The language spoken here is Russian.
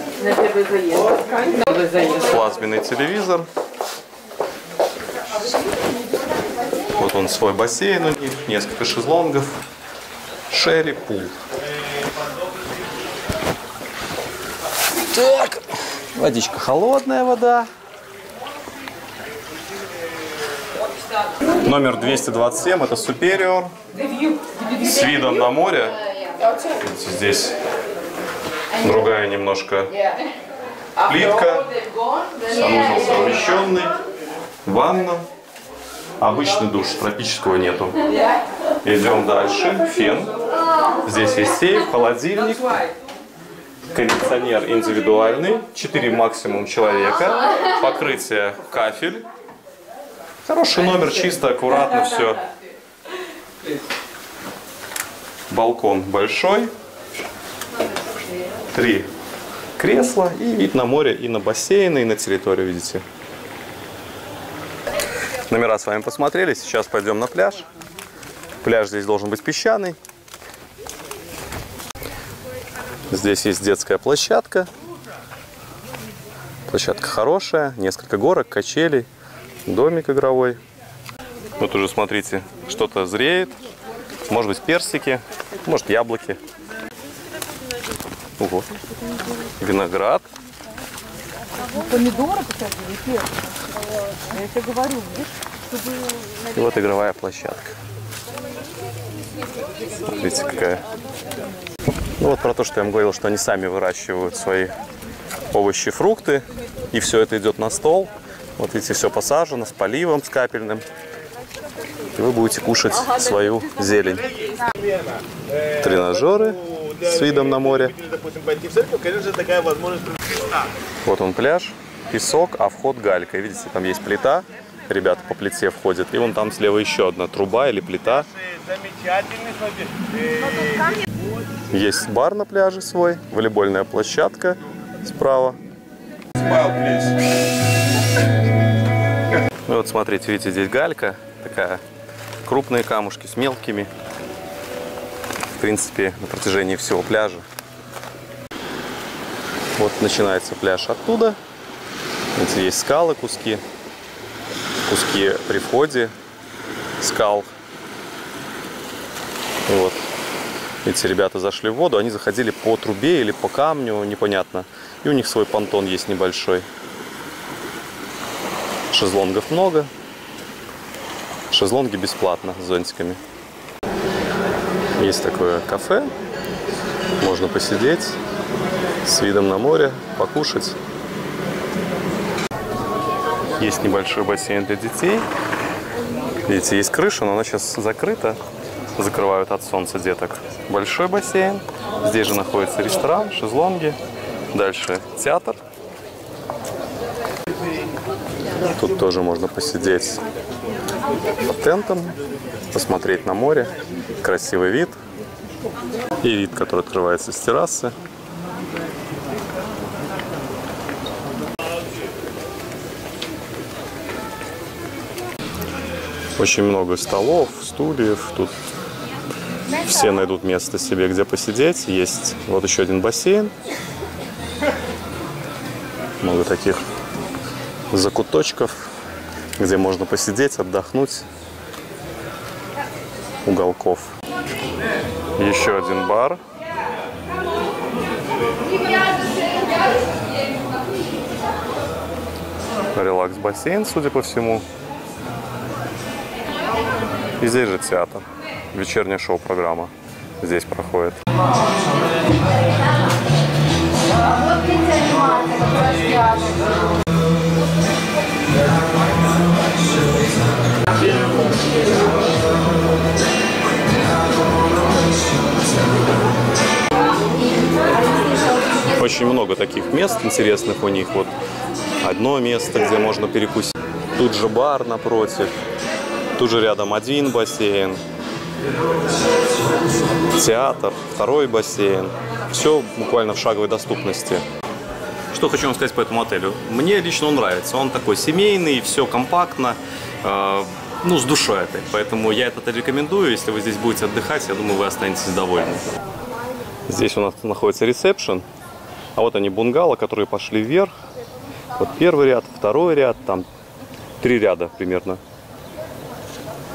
На заезд. Заезд. Плазменный телевизор. Вот он свой бассейн у них. Несколько шезлонгов. Sherry Pool. Так. Водичка холодная вода. Номер 227 это Superior. С видом на море. Здесь другая немножко плитка. Санузел совмещенный. Ванна. Обычный душ, тропического нету. Идем дальше. Фен. Здесь есть сейф, холодильник. Кондиционер индивидуальный. 4 максимум человека. Покрытие кафель. Хороший номер, чисто, аккуратно все. Балкон большой. Три кресла и вид на море, и на бассейны, и на территорию, видите. Номера с вами посмотрели, сейчас пойдем на пляж. Пляж здесь должен быть песчаный. Здесь есть детская площадка. Площадка хорошая, несколько горок, качелей, домик игровой. Вот уже смотрите, что-то зреет. Может быть персики, может яблоки. Ого. Виноград. Помидоры посадили, перцы. Я тебе говорю, чтобы... И вот игровая площадка. Смотрите, какая. Ну вот про то, что я вам говорил, что они сами выращивают свои овощи, фрукты. И все это идет на стол. Вот видите, все посажено с поливом, с капельным. И вы будете кушать свою зелень. Тренажеры с видом на море. Вот он пляж, песок, а вход галька. Видите, там есть плита. Ребята по плите входят. И вон там слева еще одна труба или плита. Замечательный, смотри. Есть бар на пляже свой, волейбольная площадка справа. Ну вот смотрите, видите, здесь галька такая, крупные камушки с мелкими. принципе, на протяжении всего пляжа. Вот начинается пляж оттуда. Видите, есть скалы, куски. Куски при входе скал. Вот. Эти ребята зашли в воду, они заходили по трубе или по камню, непонятно. И у них свой понтон есть небольшой. Шезлонгов много. Шезлонги бесплатно с зонтиками. Есть такое кафе. Можно посидеть с видом на море, покушать. Есть небольшой бассейн для детей. Видите, есть крыша, но она сейчас закрыта. Закрывают от солнца деток. Большой бассейн. Здесь же находится ресторан, шезлонги. Дальше театр. Тут тоже можно посидеть под тентом, посмотреть на море. Красивый вид. И вид, который открывается с террасы. Очень много столов, стульев. Тут все найдут место себе, где посидеть. Есть вот еще один бассейн. Много таких закуточков, где можно посидеть, отдохнуть. Уголков. Еще один бар. Релакс-бассейн, судя по всему. И здесь же театр. Вечерняя шоу-программа здесь проходит. Очень много таких мест интересных у них. Вот одно место, где можно перекусить. Тут же бар напротив. Тут же рядом один бассейн. Театр, второй бассейн. Все буквально в шаговой доступности. Что хочу вам сказать по этому отелю. Мне лично он нравится. Он такой семейный, все компактно, э, ну, с душой этой. Поэтому я этот рекомендую. Если вы здесь будете отдыхать, я думаю, вы останетесь довольны. Здесь у нас находится ресепшн. А вот они бунгало, которые пошли вверх. Вот первый ряд, второй ряд, там три ряда примерно.